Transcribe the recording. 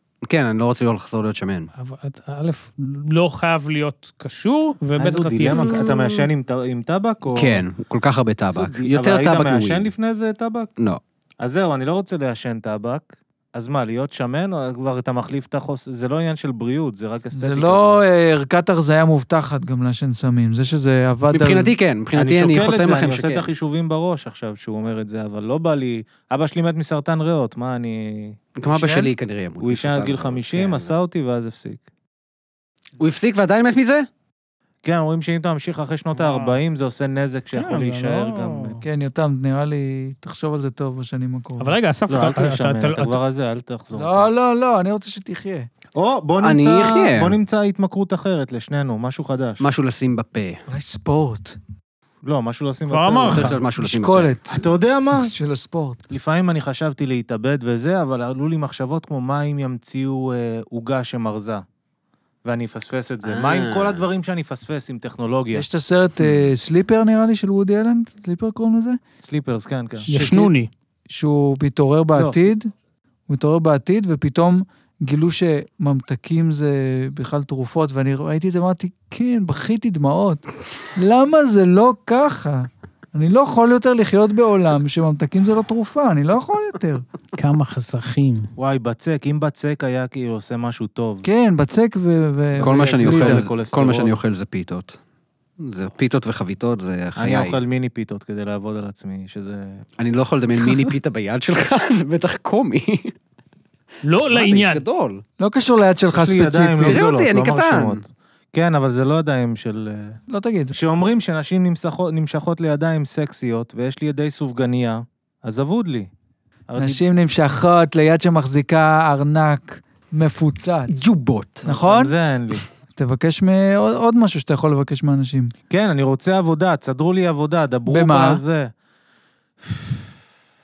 כן, אני לא רוצה לחזור להיות שמן. אבל אתה, א', לא חייב להיות קשור, ובטח אה, איזו אתה תהיה דילמה, פיקס. אתה מעשן עם ט- עם טבק או... Mm. כן, כל כך הרבה איזו טבק. דיל- יותר אבל טבק היית מעשן מוויד. לפני זה טבק? לא. אז זהו, אני לא רוצה לעשן טבק. אז מה, להיות שמן? או כבר אתה מחליף את החוס... זה לא עניין של בריאות, זה רק זה אסתטיקה. לא אה, ערכת הרזייה מובטחת גם לעשן סמים, זה שזה עבד על... מבחינתי כן, מבחינתי אני שוקל את חותם זה, לכם אני עושה את שכן. החישובים בראש עכשיו שהוא אומר את זה, אבל לא בא לי... אבא שלי מת מסרטן ריאות, מה אני... גם אבא עישן? שלי כנראה ימות. הוא עישן עד מסרטן. גיל 50, כן. עשה אותי ואז הפסיק. הוא הפסיק ועדיין מת מזה? כן, אומרים שאם אתה ממשיך אחרי שנות וואו. ה-40, זה עושה נזק שיכול זה להישאר לא- גם... כן, יותם, נראה לי, תחשוב על זה טוב בשנים הקרובות. אבל רגע, אסף, לא, אתה- אל תהיה אתה- שמן, אתה- אתה כבר הזה, אל תחזור. לא, לא, לא, אני רוצה שתחיה. או, בוא אני נמצא- אחיה. בוא נמצא התמכרות אחרת לשנינו, משהו חדש. משהו לשים בפה. אה. אולי ספורט. לא, משהו לשים... כבר בפה. אמר צריך לך. להיות משהו לשים בפה. משקולת. אתה יודע מה? צריך של הספורט. לפעמים אני חשבתי להתאבד וזה, אבל עלו לי מחשבות כמו מה אם ימציאו אה, עוגה שמרזה, ואני אפספס את זה. אה. מה עם כל הדברים שאני אפספס עם טכנולוגיה? יש את הסרט אה, סליפר, נראה לי, של וודי אלן, סליפר קוראים לזה? סליפרס, כן, כן. ישנוני. שהוא מתעורר לא. בעתיד, הוא מתעורר בעתיד, ופתאום גילו שממתקים זה בכלל תרופות, ואני ראיתי את זה, אמרתי, כן, בכיתי דמעות. למה זה לא ככה? אני לא יכול יותר לחיות בעולם שממתקים זה לא תרופה, אני לא יכול יותר. כמה חסכים. וואי, בצק, אם בצק היה כאילו עושה משהו טוב. כן, בצק ו... ו- כל מה שאני גלידה. אוכל, כן, זה כל כולסטרול. מה שאני אוכל זה פיתות. זה פיתות וחביתות, זה אני חיי. אוכל מיני פיתות כדי לעבוד על עצמי, שזה... אני לא יכול לדמיין מיני פיתה ביד שלך, זה בטח קומי. לא מה, אתה לעניין. איש גדול. לא קשור ליד שלך יש לי ידיים לא ספציפית. תראה אותי, גדולות, אני לא קטן. מרשימות. כן, אבל זה לא ידיים של... אה, לא תגיד. שאומרים שנשים נמשכות, נמשכות לידיים סקסיות, ויש לי ידי סופגניה, אז אבוד לי. אבל נשים נמשכות ליד שמחזיקה ארנק מפוצץ. ג'ובות. נכון? גם זה אין לי. תבקש מעוד עוד משהו שאתה יכול לבקש מאנשים. כן, אני רוצה עבודה, תסדרו לי עבודה, דברו במה? בזה.